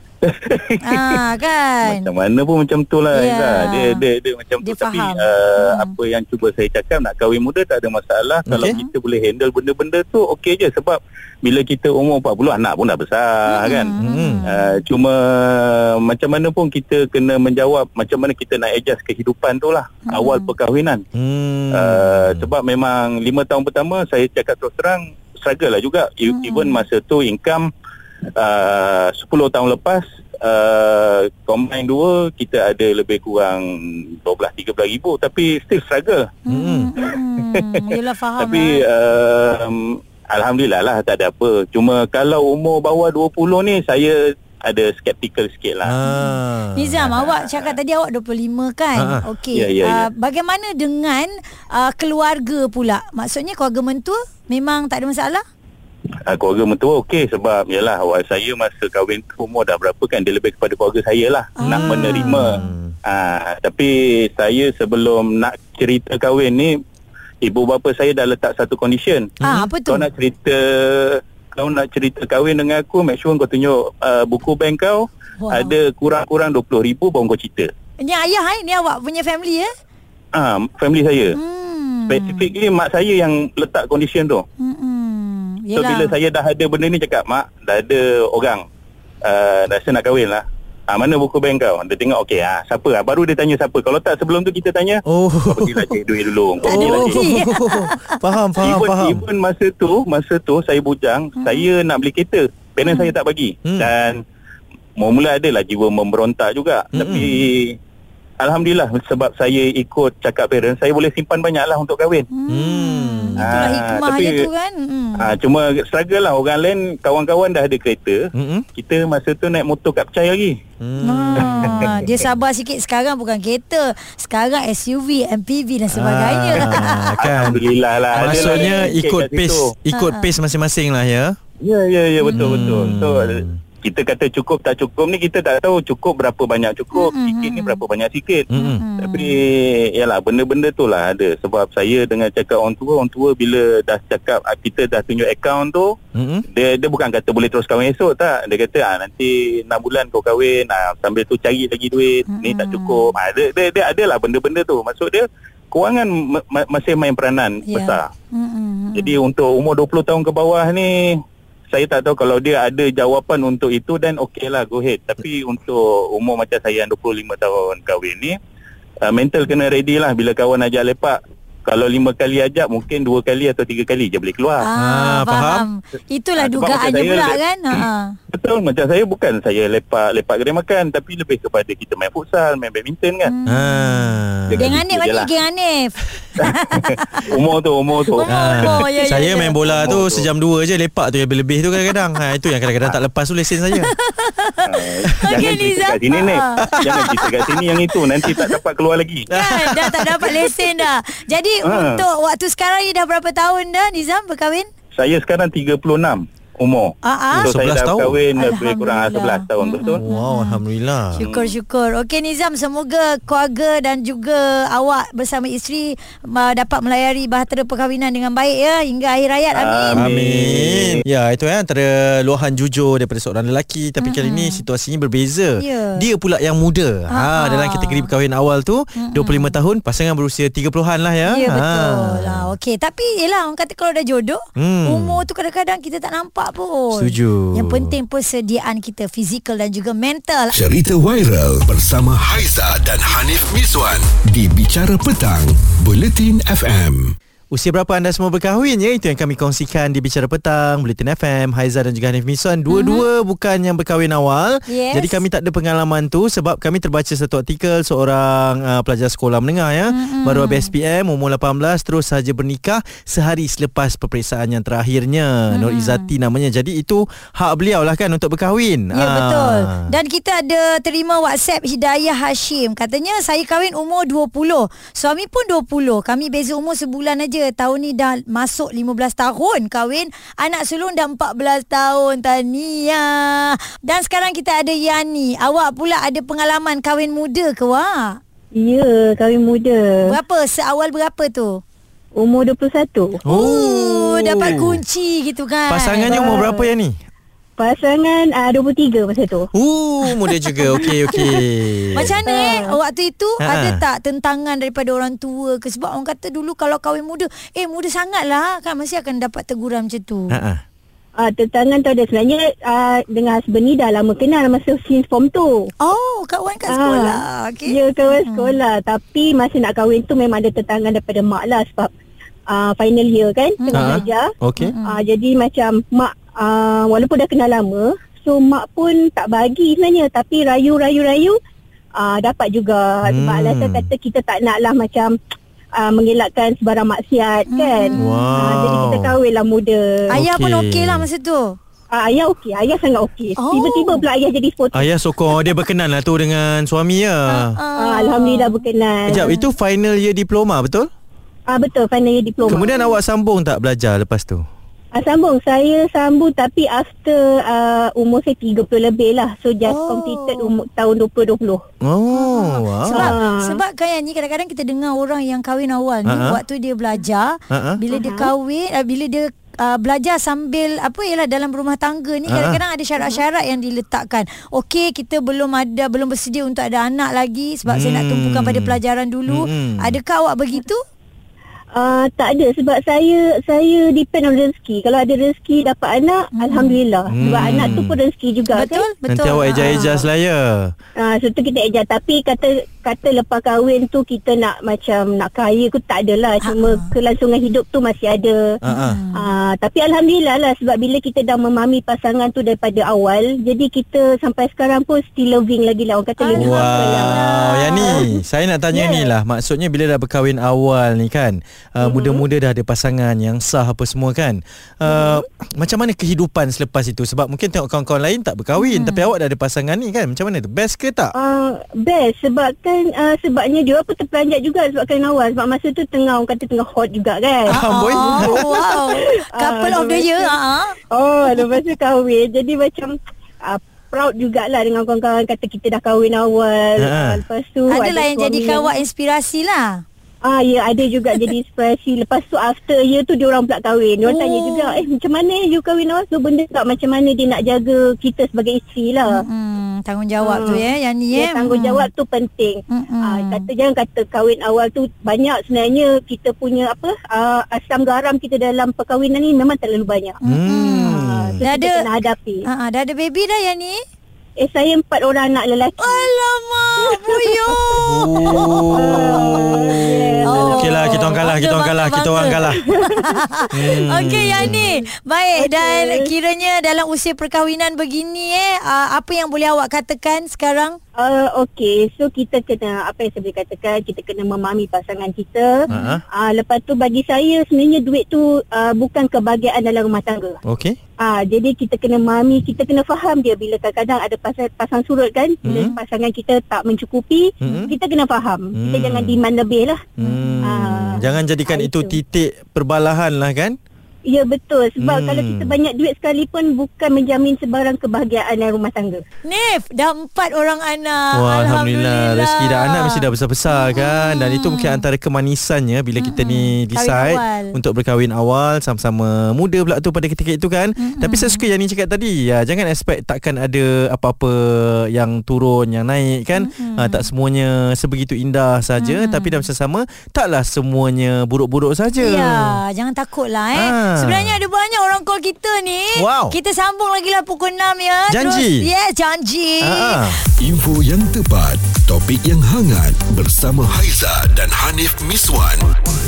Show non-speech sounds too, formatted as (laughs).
ah, kan? Macam mana pun macam tu lah Ya. yeah. dia, dia, dia macam Dia tu Tapi faham. Hmm. uh, apa yang cuba saya cakap Nak kahwin muda tak ada masalah okay. Kalau Okey. kita boleh handle benda-benda tu Okey je sebab Bila kita umur 40 Anak pun dah besar kan Hmm. uh, Cuma Macam mana pun kita kena menjawab Macam mana kita nak adjust kehidupan tu lah Awal perkahwinan Hmm. Uh, sebab memang lima tahun pertama saya cakap terus terang struggle lah juga E- even masa tu income uh, 10 tahun lepas uh, combine dua kita ada lebih kurang 12 13 ribu tapi still struggle Hmm. Hmm, yelah faham tapi lah. um, alhamdulillah lah tak ada apa cuma kalau umur bawah 20 ni saya ada skeptical sikit lah Ah. Nizam, awak cakap tadi awak 25 kan? Ah, ah. Okey. Ya, ya, Ah, ya. bagaimana dengan uh, keluarga pula? Maksudnya keluarga mentua memang tak ada masalah? uh, keluarga mentua okey sebab yalah awak saya masa kahwin tu umur dah berapa kan dia lebih kepada keluarga saya lah Ah. ah. nak menerima ah, tapi saya sebelum nak cerita kahwin ni ibu bapa saya dah letak satu condition Ah, apa tu? kau nak cerita kau nak cerita kahwin dengan aku make sure kau tunjuk uh, buku bank kau Wow. wow. ada kurang-kurang 20,000 baru kau cerita Ni ayah eh, ni awak punya family eh? ah, family saya hmm. Hmm. Specifically mak saya yang letak condition tu Hmm, Hmm. So Yelah. bila saya dah ada benda ni cakap Mak dah ada orang uh, Rasa nak kahwin lah ah, Mana buku bank kau Dia tengok okey ah, Siapa ah? Baru dia tanya siapa Kalau tak sebelum tu kita tanya Oh. Kau pergilah cek duit dulu Kau Tak ada pergilah bukti. cek faham, faham, even, faham. even masa tu Masa tu saya bujang hmm. Saya nak beli kereta Parents hmm. saya tak bagi Hmm. hmm. Dan Mula-mula adalah jiwa memberontak juga hmm. Tapi Alhamdulillah sebab saya ikut cakap parents Saya boleh simpan banyak lah untuk kahwin Hmm. Itulah Ah, hikmah tapi- dia tu kan. Hmm. Ah, cuma struggle lah orang lain kawan-kawan dah ada kereta Mm-mm. kita masa tu naik motor kat Pecai lagi Hmm. Ah, dia sabar sikit sekarang bukan kereta. Sekarang SUV, MPV dan sebagainya. Ah, kan. Alhamdulillah lah Ada Maksudnya lah sikit ikut kat situ. pace, Hmm. ikut Ha. pace masing-masing lah ya. Ya ya ya betul-betul So kita kata cukup tak cukup ni kita tak tahu cukup berapa banyak cukup hmm. Sikit ni berapa banyak sikit Mm-mm. Tapi yalah benda-benda tu lah ada Sebab saya dengan cakap orang tua Orang tua bila dah cakap ah, kita dah tunjuk akaun tu Mm-mm. dia dia bukan kata boleh terus kahwin esok tak dia kata ah nanti 6 bulan kau kahwin ah sambil tu cari lagi duit hmm. ni tak cukup ah dia dia, dia adalah benda-benda tu maksud dia kewangan ma- ma- masih main peranan Ya. yeah. besar (laughs) Hmm. jadi untuk umur 20 tahun ke bawah ni saya tak tahu kalau dia ada jawapan untuk itu dan okeylah go ahead. Tapi untuk umur macam saya yang 25 tahun kahwin ni uh, mental kena ready lah bila kawan ajak lepak. Kalau lima kali ajak mungkin dua kali atau tiga kali je boleh Ah, keluar. Ah, faham. faham. Itulah Ah, sebab dugaannya macam saya pula le- kan. Ha. ah. Betul macam saya bukan saya lepak lepak kedai makan tapi lebih kepada kita main futsal, main badminton kan. Hmm. Ha. Geng Dia- Gitu Hanif je balik lah. Geng Hanif. (laughs) Umur tu, umur tu. Ha. Umur. Hmm. (laughs) Oh, ya, ya, saya ya. main bola tu Oh, tu. sejam dua je lepak tu yang lebih tu kadang-kadang. Ha itu yang kadang-kadang tak lepas tu lesen (laughs) saya. Uh, Okey, jangan cerita Nizam. kat sini ni. Ah. Jangan cerita kat sini yang itu nanti tak dapat keluar lagi. Kan dah tak dapat lesen dah. Jadi Ah. Ha. untuk waktu sekarang ni dah berapa tahun dah Nizam berkahwin? Saya sekarang 36 umur. Ah, ah. So saya 11 dah tahun. kahwin lebih kurang Alhamdulillah. Hmm. 11 tahun betul. Wow, alhamdulillah. Syukur-syukur. Okey Nizam, semoga keluarga dan juga awak bersama isteri uh, dapat melayari bahtera perkahwinan dengan baik ya hingga akhir hayat. Amin. Amin. Ya, itu eh antara luahan jujur daripada seorang lelaki tapi mm-hmm. kali ini situasinya berbeza. Ya. Dia pula yang muda. Ha Ah. dalam kategori perkahwinan awal tu mm-hmm. 25 tahun, pasangan berusia 30-an lah ya. Ya Ha. betul ha. Okey Tapi yelah Orang kata kalau dah jodoh hmm. Hmm. Umur tu kadang-kadang Kita tak nampak pun Setuju. Yang penting persediaan kita Fizikal dan juga mental Cerita viral bersama Haiza dan Hanif Miswan di Bicara Petang, Buletin FM. Usia berapa anda semua berkahwin ya? Itu yang kami kongsikan di Bicara Petang, Bulletin FM, Haiza dan juga Hanif Mison. Dua-dua mm-hmm. bukan yang berkahwin awal. Mhm. Yes. Jadi kami tak ada pengalaman tu sebab kami terbaca satu artikel seorang uh, pelajar sekolah menengah ya. Mhm. Mm-hmm. Baru habis SPM, umur 18, terus saja bernikah sehari selepas peperiksaan yang Mhm. terakhirnya. Mm-hmm. Nur Izzati namanya. Jadi itu hak beliau lah kan untuk berkahwin. Ya Ah. betul Dan kita ada terima WhatsApp Hidayah Hashim Katanya saya kahwin umur 20 Suami pun 20 Kami beza umur sebulan aja Tahun ni dah masuk 15 tahun kahwin Anak sulung dah 14 tahun Tania Dan sekarang kita ada Yani Awak pula ada pengalaman kahwin muda ke Wak? Ya, kahwin muda. Berapa? Seawal berapa tu? Umur 21. Oh, dapat kunci gitu kan Pasangannya umur berapa ya (laughs) ni? Pasangan uh, 23 masa tu. Uh, muda juga. Okey, okey. Macam mana eh Ah. Waktu itu ha. Ha. Ada tak tentangan Daripada orang tua ke Sebab orang kata dulu Kalau kahwin muda Eh muda sangat lah Kan masih akan dapat teguran macam tu ha. Ha-ha. Uh, tentangan tu ada sebenarnya uh, dengan husband ni dah lama kenal masa since form tu. Oh kawan kat Ah, sekolah okay. Ya kawan sekolah Tapi masa nak kahwin tu memang ada tentangan daripada mak lah Sebab uh, final year kan Tengah Ah, belajar Okey. uh, Jadi macam mak uh, walaupun dah kenal lama So mak pun tak bagi sebenarnya Tapi rayu-rayu-rayu uh, dapat juga hmm. Sebab Hmm. alasan kata kita tak nak lah macam uh, Mengelakkan sebarang maksiat kan Ah, Jadi kita Wow. kahwin lah muda Ayah pun Okey. okey lah masa tu uh, Ayah okey, ayah sangat okey Oh. Ah. Tiba-tiba pula ayah jadi sporty Ayah Ah, ya, sokong Dia berkenan lah tu Dengan suami ya Ah, Alhamdulillah berkenan Sekejap Itu final year diploma betul? Ah betul final year diploma. Kemudian awak sambung tak belajar lepas tu? ah, sambung saya sambung tapi after ah, umur saya 30 lebih lah. So Oh. just oh. completed umur tahun 2020. Oh wow. Sebab Ah. sebab kan yang ni kadang-kadang kita dengar orang yang kahwin awal ni Ah, ah. waktu dia belajar Ah, ah. bila dia kahwin uh, bila dia uh, belajar sambil apa ialah dalam rumah tangga ni Ah, ah. kadang-kadang ada syarat-syarat yang diletakkan. Okey kita belum ada belum bersedia untuk ada anak lagi sebab saya nak Hmm. tumpukan pada pelajaran dulu. Hmm. Adakah awak begitu? Ah tak ada sebab saya saya depend on rezeki. Kalau ada rezeki dapat anak alhamdulillah. Sebab Hmm. anak tu pun rezeki juga Betul, kan. betul. Nanti awak ejas-ejas lah ya Ah so tu kita ejar tapi kata kata lepas kahwin tu kita nak macam nak kaya ke tak adalah. Cuma kelangsungan hidup tu masih ada. Ha-ha. Ah, tapi alhamdulillah lah sebab bila kita dah memahami pasangan tu daripada awal, jadi kita sampai sekarang pun still loving lagi lah orang kata lima tahun lah. Wow Yang ni Saya nak tanya ni lah Maksudnya bila dah berkahwin awal ni kan uh, Muda-muda dah ada pasangan Yang sah apa semua kan uh, Macam mana kehidupan selepas itu Sebab mungkin tengok kawan-kawan lain tak berkahwin Tapi awak dah ada pasangan ni kan Macam mana tu Best ke tak? Uh, best sebab kan uh, sebabnya dia pun terperanjat juga sebab kain awal sebab masa tu tengah orang kata tengah hot juga kan. (laughs) Amboi (laughs) Oh, (laughs) wow. Couple of the year. Ha. Oh, lepas tu kahwin. Jadi macam uh, proud jugalah dengan kawan-kawan kata kita dah kahwin awal. Ha. Uh, lepas tu Adalah lah yang suami jadi awak inspirasi lah. Ah ya ada juga jadi inspirasi. Lepas tu after year tu dia orang pula kahwin. Dia Oh. orang oh. tanya juga eh macam mana you kahwin awal so benda tak macam mana dia nak jaga kita sebagai isteri lah. Hmm, tanggungjawab tu ya yang ni Yeah, ya. tanggungjawab tu penting. Mm-mm. Ah, kata jangan kata kahwin awal tu banyak sebenarnya kita punya apa ah, asam garam kita dalam perkahwinan ni memang terlalu banyak. Hmm. Ah, tu Dah kita ada- kena hadapi. Ha, ha, dah ada baby dah yang ni? Eh saya empat orang anak lelaki. Alamak, buyuk. Oh. Oh. Okey lah, kita orang kalah, kita orang Bangga, kalah, kita bangga. orang kalah. Hmm. Okey Yani. Baik okay. dan kiranya dalam usia perkahwinan begini eh uh, apa yang boleh awak katakan sekarang? Uh, okay, so kita kena apa yang saya boleh katakan, kita kena memahami pasangan kita. Ha. Uh, lepas tu bagi saya sebenarnya duit tu uh, bukan kebahagiaan dalam rumah tangga. Okey. Ah, jadi kita kena mami, kita kena faham dia bila kadang-kadang ada pasang, pasang surut kan, bila Hmm. pasangan kita tak mencukupi, Hmm. kita kena faham. Kita Hmm. jangan demand lebih lah. Hmm. Ah, Jangan jadikan ah, itu itu. titik perbalahan lah kan? Ya betul, sebab Hmm. kalau kita banyak duit sekali pun bukan menjamin sebarang kebahagiaan dalam rumah tangga. Nif, dah empat orang anak. Wah, Alhamdulillah. Rezeki dah anak mesti dah besar-besar kan. Dan itu mungkin antara kemanisannya bila kita ni Hmm. Kahwin decide awal. untuk berkahwin awal sama-sama muda pula tu pada ketika itu kan. Hmm, Tapi saya suka yang ni cakap tadi, ya, jangan expect takkan ada apa-apa yang turun, yang naik kan. Hmm, Ha, tak semuanya sebegitu indah saja tapi dalam masa sama taklah semuanya buruk-buruk saja. Ya, jangan takut lah eh. Ah. Sebenarnya ada banyak orang call kita ni. Wow. Kita sambung lagi lah pukul 6 ya. Janji. Terus, yes, janji. Ha. Info yang tepat, topik yang hangat bersama Haiza dan Hanif Miswan